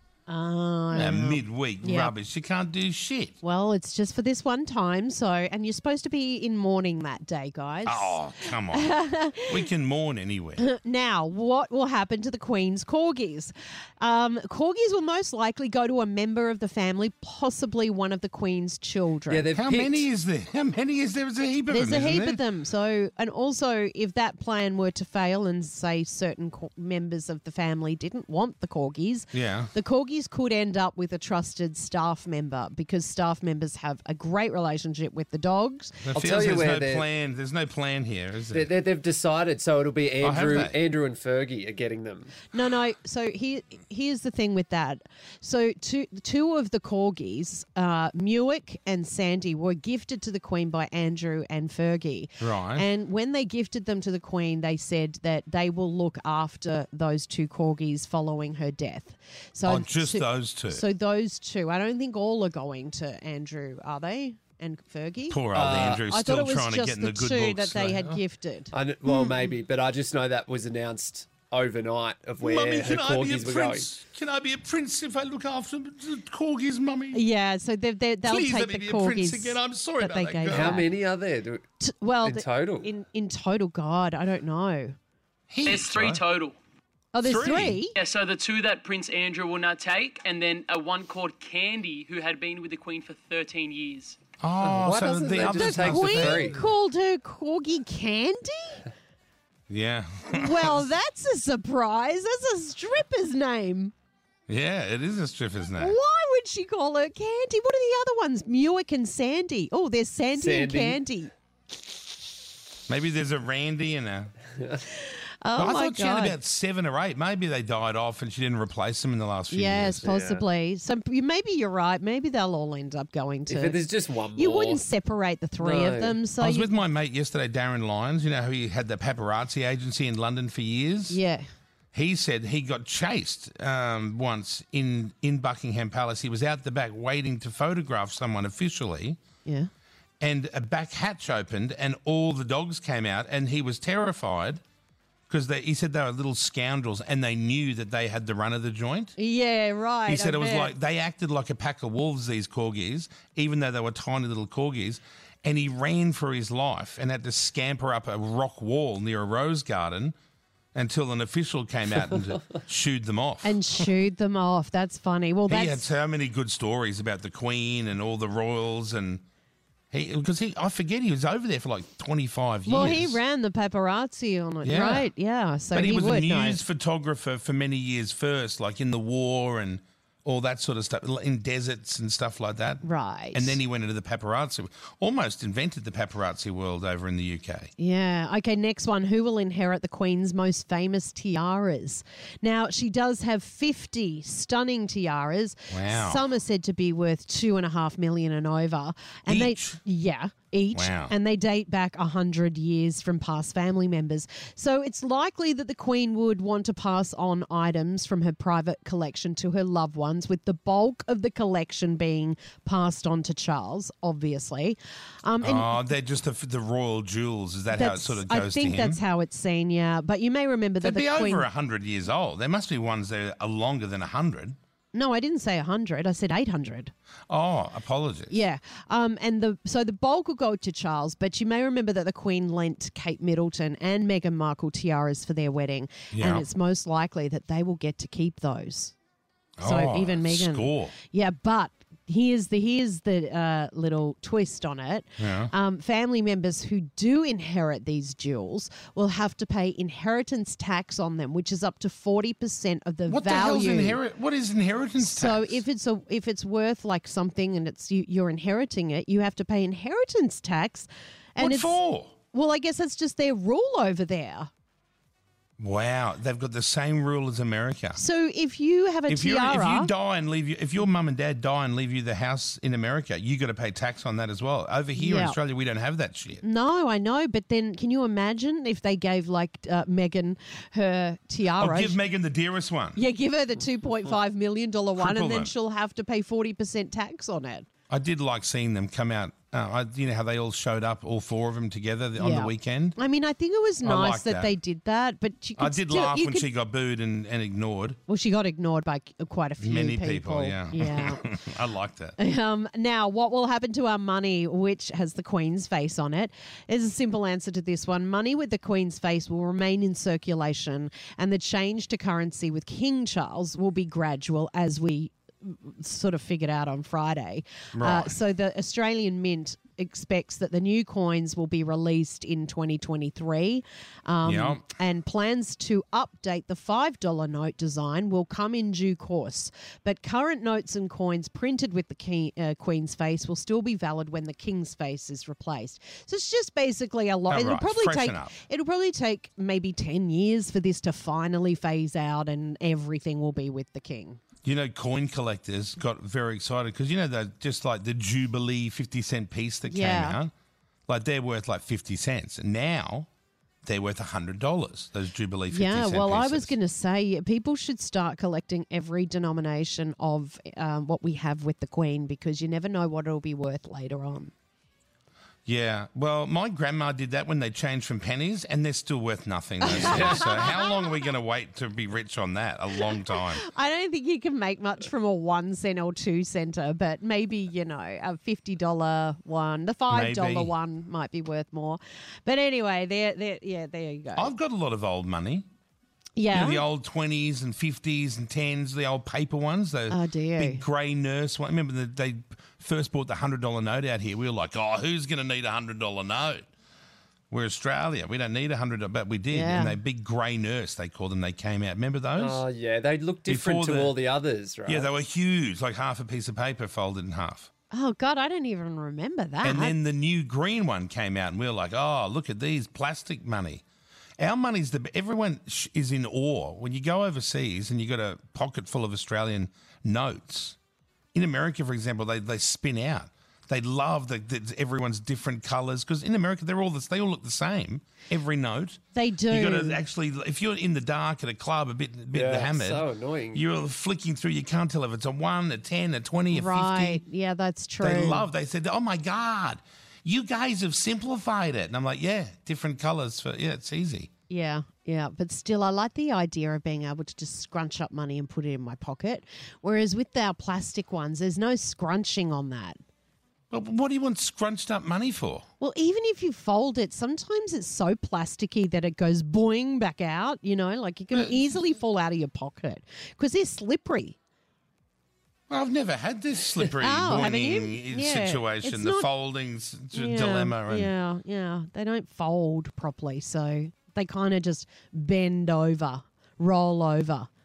Oh, A midweek Yeah. rubbish. You can't do shit. Well, it's just for this one time, so and you're supposed to be in mourning that day, guys. Oh, come on. we can mourn anywhere. Now, what will happen to the Queen's corgis? Um, corgis will most likely go to a member of the family, possibly one of the Queen's children. Yeah, they've How picked- many is there? How many is there? There's a heap of There's them. a isn't heap there? of them. So, and also, if that plan were to fail and say certain co- members of the family didn't want the corgis, Yeah. the corgis could end up with a trusted staff member because staff members have a great relationship with the dogs. It I'll feels tell you there's where no they're- plan. There's no plan here, is They, there? they, they've decided, so it'll be Oh, have Andrew, they? Andrew and Fergie are getting them. No, no. So here, here's the thing with that. So two, two of the corgis, uh, Muick and Sandy, were gifted to the Queen by Andrew and Fergie. Right. And when they gifted them to the Queen, they said that they will look after those two corgis following her death. So Oh, just two- those two. So those two. I don't think all are going to Andrew, are they? And Fergie. Poor old Andrew's Uh, I thought still it was trying just to get in the, the, good two books. that they so- had gifted. I kn- well, maybe, but I just know that was announced overnight of where Mummy, her can I be a corgis were going. prince? Can I be a prince if I look after the corgis, mummy? Yeah, so they they they'll Please take let me the be a corgis prince again. I'm sorry that about they that gave girl. How her. many are there? Do- T- well, In th- total? in in total, God, I don't know. There's three total. Oh, there's Three? three. Yeah, so the two that Prince Andrew will not take, and then a one called Candy, who had been with the Queen for 13 years. Oh, Why so doesn't the they others just must take have the been- three? Queen called her corgi Candy. Yeah, Well, that's a surprise. That's a stripper's name. yeah, it is a stripper's name. Why would she call her Candy? What are the other ones? Muick and Sandy. Oh, there's Sandy, and Sandy. Candy. Maybe there's a Randy and a. Oh I my thought she had God. about seven or eight. Maybe they died off and she didn't replace them in the last few yes, years. possibly. So maybe you're right. Maybe they'll all end up going to. If there's just one more. you wouldn't separate the three of No. them. So I was you- with my mate yesterday, Darren Lyons. You know who he had the paparazzi agency in London for years. yeah. he said he got chased um, once in in Buckingham Palace. He was out the back waiting to photograph someone officially, Yeah. and a back hatch opened, and all the dogs came out, and he was terrified because he said they were little scoundrels, and they knew that they had the run of the joint. Yeah, right. He said I it was bet. like they acted like a pack of wolves, these corgis, even though they were tiny little corgis. And he ran for his life and had to scamper up a rock wall near a rose garden until an official came out and shooed them off. and shooed them off. That's funny. Well, he had that's so many good stories about the Queen and all the royals and He because he I forget he was over there for like twenty five years. Well, he ran the paparazzi on it, Yeah. right? Yeah. So but he, was a would news know. photographer for many years first, like in the war and all that sort of stuff, in deserts and stuff like that. Right. And then he went into the paparazzi, almost invented the paparazzi world over in the UK. Mm-hmm. Yeah. Okay, next one. Who will inherit the Queen's most famous tiaras? Now, she does have 50 stunning tiaras. Wow. Some are said to be worth two and a half million and over. And Each? they Yeah, each. Wow. And they date back a hundred years from past family members. So it's likely that the Queen would want to pass on items from her private collection to her loved ones, with the bulk of the collection being passed on to Charles, obviously. Um, and oh, they're just the, the royal jewels. Is that how it that's, sort of I goes think to him? that's how it's seen, yeah. But you may remember that They'd be the Queen. over hundred years old. There must be ones that are longer than hundred. no, I didn't say 100. I said 800. Oh, apologies. Yeah. Um, and the so the bulk will go to Charles, but you may remember that the Queen lent Kate Middleton and Meghan Markle tiaras for their wedding. Yeah. And it's most likely that they will get to keep those. So Oh, even Meghan. Score. Yeah, but here's the here's the uh, little twist on it. Um, family members who do inherit these jewels will have to pay inheritance tax on them, which is up to forty percent of the What the value. hell's inherit? What is inheritance so tax? if it's a if it's worth like something and it's you, you're inheriting it, you have to pay inheritance tax. And what it's for? well, I guess that's just their rule over there. Wow, they've got the same rule as America. So if you have a If you tiara, if you die and leave you if your mum and dad die and leave you the house in America, you got to pay tax on that as well. Over here in Yeah. Mm, Australia, we don't have that shit. No, I know, but then can you imagine if they gave like uh, Megan her tiara? I'll Oh, give Megan the dearest one. yeah, give her the two point five million dollar one, Triple and then it. she'll have to pay forty percent tax on it. I did like seeing them come out. Uh, I, you know how they all showed up, all four of them together the- on Yeah. the weekend. I mean, I think it was I nice like that, that. they did that, but you could I did still, laugh you when could- she got booed and, and ignored. well, she got ignored by c- quite a few Many people, yeah. yeah. I like that. Um, now, what will happen to our money, which has the Queen's face on it? Is a simple answer to this one. Money with the Queen's face will remain in circulation, and the change to currency with King Charles will be gradual as we sort of figured out on Friday. Uh, Right. so the Australian Mint expects that the new coins will be released in 2023 um, Yeah. and plans to update the $5 note design will come in due course but current notes and coins printed with the king, uh, queen's face will still be valid when the king's face is replaced so it's just basically a lot Oh, it'll right. probably Freshen take up. it'll probably take maybe 10 years for this to finally phase out and everything will be with the king You know, coin collectors got very excited because you know they just like the Jubilee fifty cent piece that came Yeah. out. Like they're worth like fifty cents, and now they're worth hundred dollars. Those Jubilee fifty Yeah, cent well, I was pieces. going to say yeah, people should start collecting every denomination of um, what we have with the Queen because you never know what it'll be worth later on. Yeah, well, my grandma did that when they changed from pennies, and they're still worth nothing. those things. so how long are we going to wait to be rich on that? A long time. I don't think you can make much from a one cent or two center, but maybe, you know, a $50 one, the $5 Maybe. one might be worth more. But anyway, there, there, yeah, there you go. I've got a lot of old money. Oh, You yeah. know, the old twenties and fifties and tens, the old paper ones, the Oh, dear. big grey nurse one. Remember the, they first bought the hundred dollar note out here. We were like, oh, who's going to need a hundred dollar note? We're Australia. We don't need a hundred, but we did. Yeah. And they big grey nurse, they called them. They came out. Remember those? Oh yeah, they look different Before to the- all the others, right? yeah, they were huge, like half a piece of paper folded in half. oh, God, I don't even remember that. And then the new green one came out, and we were like, "Oh, look at these plastic money." Our money's the everyone sh- is in awe when you go overseas and you got a pocket full of Australian notes. In America, for example, they they spin out. They love that that everyone's different colours because in America they're all this, they all look the same. Every note they do. you got to actually if you're in the dark at a club a bit a bit Yeah, hammered. so annoying. You're flicking through. You can't tell if it's a one, a ten, a twenty, a fifty. right. Yeah, that's true. They love. They said, "Oh my god, you guys have simplified it." And I'm like, "Yeah, different colors for yeah, it's easy." Yeah, yeah, but still, I like the idea of being able to just scrunch up money and put it in my pocket. Whereas with our plastic ones, there's no scrunching on that. Well, what do you want scrunched up money for? Well, even if you fold it, sometimes it's so plasticky that it goes boing back out, Mm. you know, like it can easily fall out of your pocket because they're slippery. Well, I've never had this slippery Oh, haven't you? winning Yeah. situation, It's the not- folding s- d- Yeah, dilemma. And, Yeah, yeah. They don't fold properly, so they kind of just bend over, roll over.